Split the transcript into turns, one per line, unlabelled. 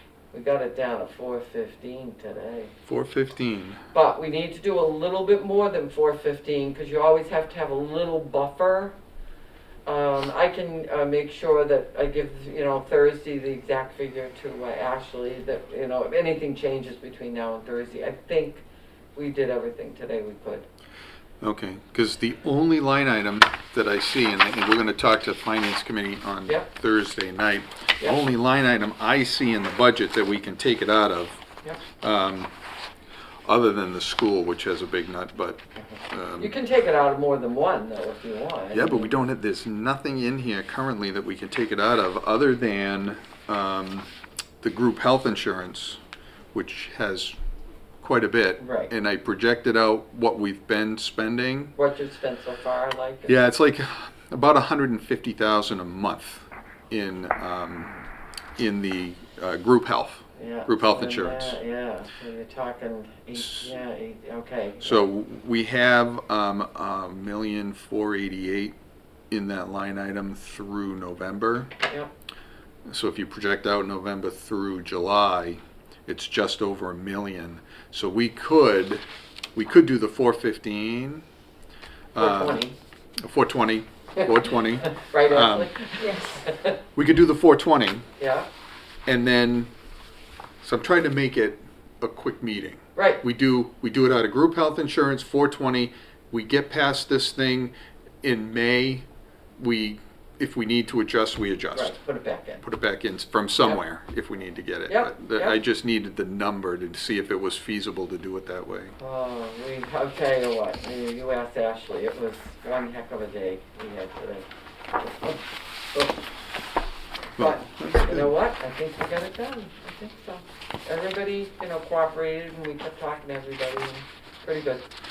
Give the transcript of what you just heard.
We got it down to four fifteen today.
four fifteen.
But we need to do a little bit more than four fifteen, because you always have to have a little buffer. Um, I can, uh, make sure that I give, you know, Thursday the exact figure to uh, Ashley, that, you know, if anything changes between now and Thursday, I think we did everything today we could.
Okay, because the only line item that I see, and I think we're gonna talk to Finance Committee on
Yeah.
Thursday night, the
Yeah.
only line item I see in the budget that we can take it out of,
Yep.
um, other than the school, which has a big nut, but,
You
um,
can take it out of more than one, though, if you want.
yeah, but we don't have, there's nothing in here currently that we can take it out of, other than, um, the group health insurance, which has quite a bit.
Right.
And I projected out what we've been spending.
What you've spent so far, like. it.
Yeah, it's like about 150,000 a month in um, in the uh, group health.
Yeah.
Group health
And, uh,
insurance.
Yeah, so you're talking, eight, yeah, eight, okay.
So we have um, a million four eighty-eight in that line item through November.
Yep,
So if you project out November through July, it's just over a million. So we could we could do the 415,
four
uh,
twenty.
420, 420.
Right,
Um,
Ashley? Yes.
we could do the 420.
Yeah,
and then so I'm trying to make it a quick meeting.
right,
We do we do it out of group health insurance 420. We get past this thing in May. We if we need to adjust, we adjust.
right, put it back in.
Put it back in from somewhere if we need to get it.
Yep,
But the- I
yep.
just needed the number to see if it was feasible to do it that way.
Oh, we, I'll tell you what, you you asked Ashley, it was one heck of a day we had today. But, you know what, I think we got it done, I think so. Everybody, you know, cooperated and we kept talking to everybody, and pretty good.